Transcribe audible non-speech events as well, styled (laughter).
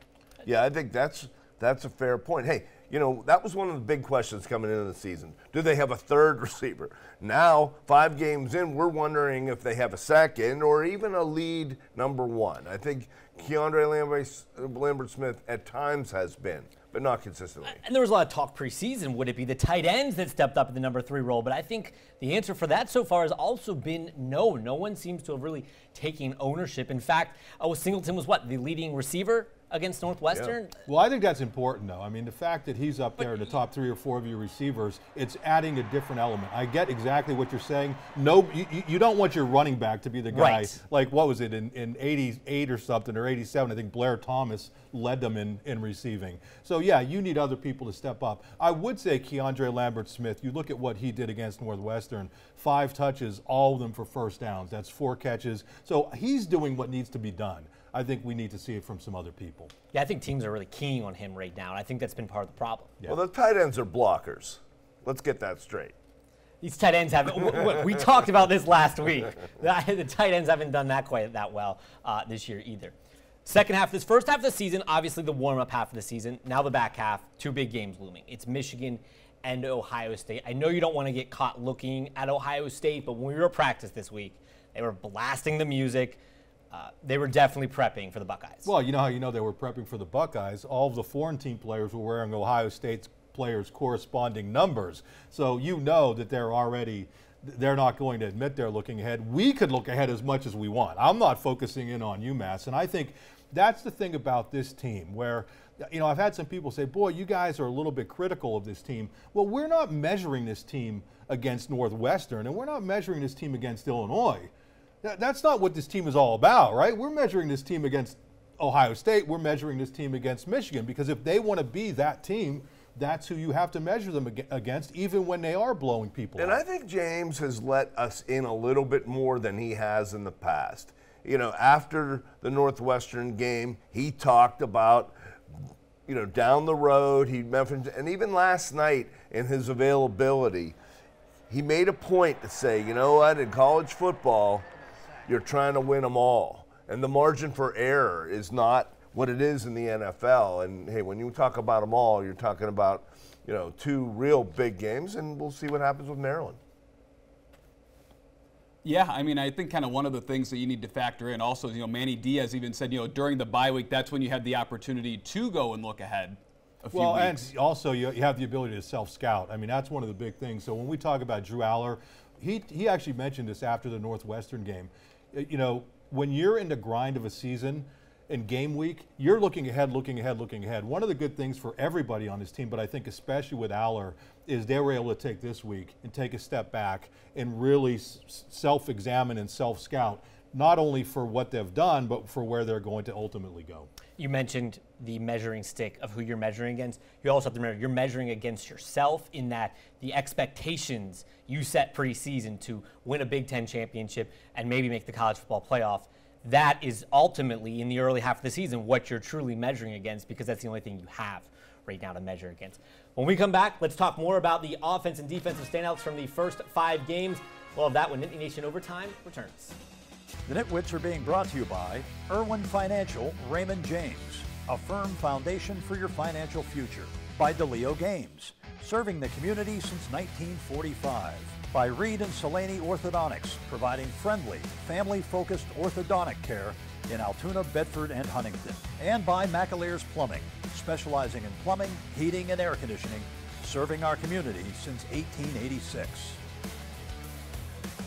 Yeah, I think that's that's a fair point. Hey, you know, that was one of the big questions coming into the season. Do they have a third (laughs) receiver? Now, five games in, we're wondering if they have a second or even a lead number one. I think Keandre Lambert, Lambert Smith at times has been, but not consistently. And there was a lot of talk preseason. Would it be the tight ends that stepped up in the number three role? But I think the answer for that so far has also been no. No one seems to have really taken ownership. In fact, oh, Singleton was what? The leading receiver against Northwestern? Well, I think that's important, though. I mean, the fact that he's up there in the top three or four of your receivers, it's adding a different element. I get exactly what you're saying. No, you, you- you don't want your running back to be the guy. Right. Like, what was it, in, in 88 or something, or 87, I think Blair Thomas led them in, in receiving. So, yeah, you need other people to step up. I would say Keandre Lambert Smith, you look at what he did against Northwestern five touches, all of them for first downs. That's four catches. So, he's doing what needs to be done. I think we need to see it from some other people. Yeah, I think teams are really keying on him right now. And I think that's been part of the problem. Well, the tight ends are blockers. Let's get that straight. These tight ends haven't. (laughs) w- w- we talked about this last week. (laughs) The the tight ends haven't done that quite that well uh, this year either. Second half, this first half of the season, obviously the warm-up half of the season. Now the back half, two big games looming. It's Michigan and Ohio State. I know you don't want to get caught looking at Ohio State, but when we were at practice this week, they were blasting the music. Uh, they were definitely prepping for the Buckeyes. Well, you know how you know they were prepping for the Buckeyes. All of the foreign team players were wearing Ohio State's players' corresponding numbers. So you know that they're already they're not going to admit they're looking ahead. We could look ahead as much as we want. I'm not focusing in on UMass, and I think that's the thing about this team where you know, I've had some people say, "Boy, you guys are a little bit critical of this team." Well, we're not measuring this team against Northwestern, and we're not measuring this team against Illinois. That, that's not what this team is all about, right? We're measuring this team against Ohio State. We're measuring this team against Michigan because if they want to be that team, that's who you have to measure them against, even when they are blowing people And out. I think James has let us in a little bit more than he has in the past. You know, after the Northwestern game, he talked about, you know, down the road, he mentioned, and even last night in his availability, he made a point to say, you know what, in college football, you're trying to win them all. And the margin for error is not what it is in the NFL. And hey, when you talk about them all, you're talking about, you know, two real big games, and we'll see what happens with Maryland. Yeah, I mean, I think kind of one of the things that you need to factor in also is, you know, Manny Diaz even said, you know, during the bye week, that's when you have the opportunity to go and look ahead a few well, weeks. and also you, you have the ability to self-scout. I mean, that's one of the big things. So when we talk about Drew Allar, he, he actually mentioned this after the Northwestern game. Uh, You know, when you're in the grind of a season in game week, you're looking ahead, looking ahead, looking ahead. One of the good things for everybody on this team, but I think especially with Allar, is they were able to take this week and take a step back and really s- self-examine and self-scout, not only for what they've done, but for where they're going to ultimately go. You mentioned the measuring stick of who you're measuring against. You also have to remember you're measuring against yourself in that the expectations you set preseason to win a Big Ten championship and maybe make the college football playoff. That is ultimately in the early half of the season what you're truly measuring against because that's the only thing you have right now to measure against. When we come back, let's talk more about the offense and defensive standouts from the first five games. We'll have that when Nation Overtime returns. The Nitwits are being brought to you by Irwin Financial Raymond James, a firm foundation for your financial future. By DeLeo Games, serving the community since 1945. By Reed and Selene Orthodontics, providing friendly, family-focused orthodontic care in Altoona, Bedford, and Huntingdon. And by McAleer's Plumbing, specializing in plumbing, heating, and air conditioning, serving our community since 1886.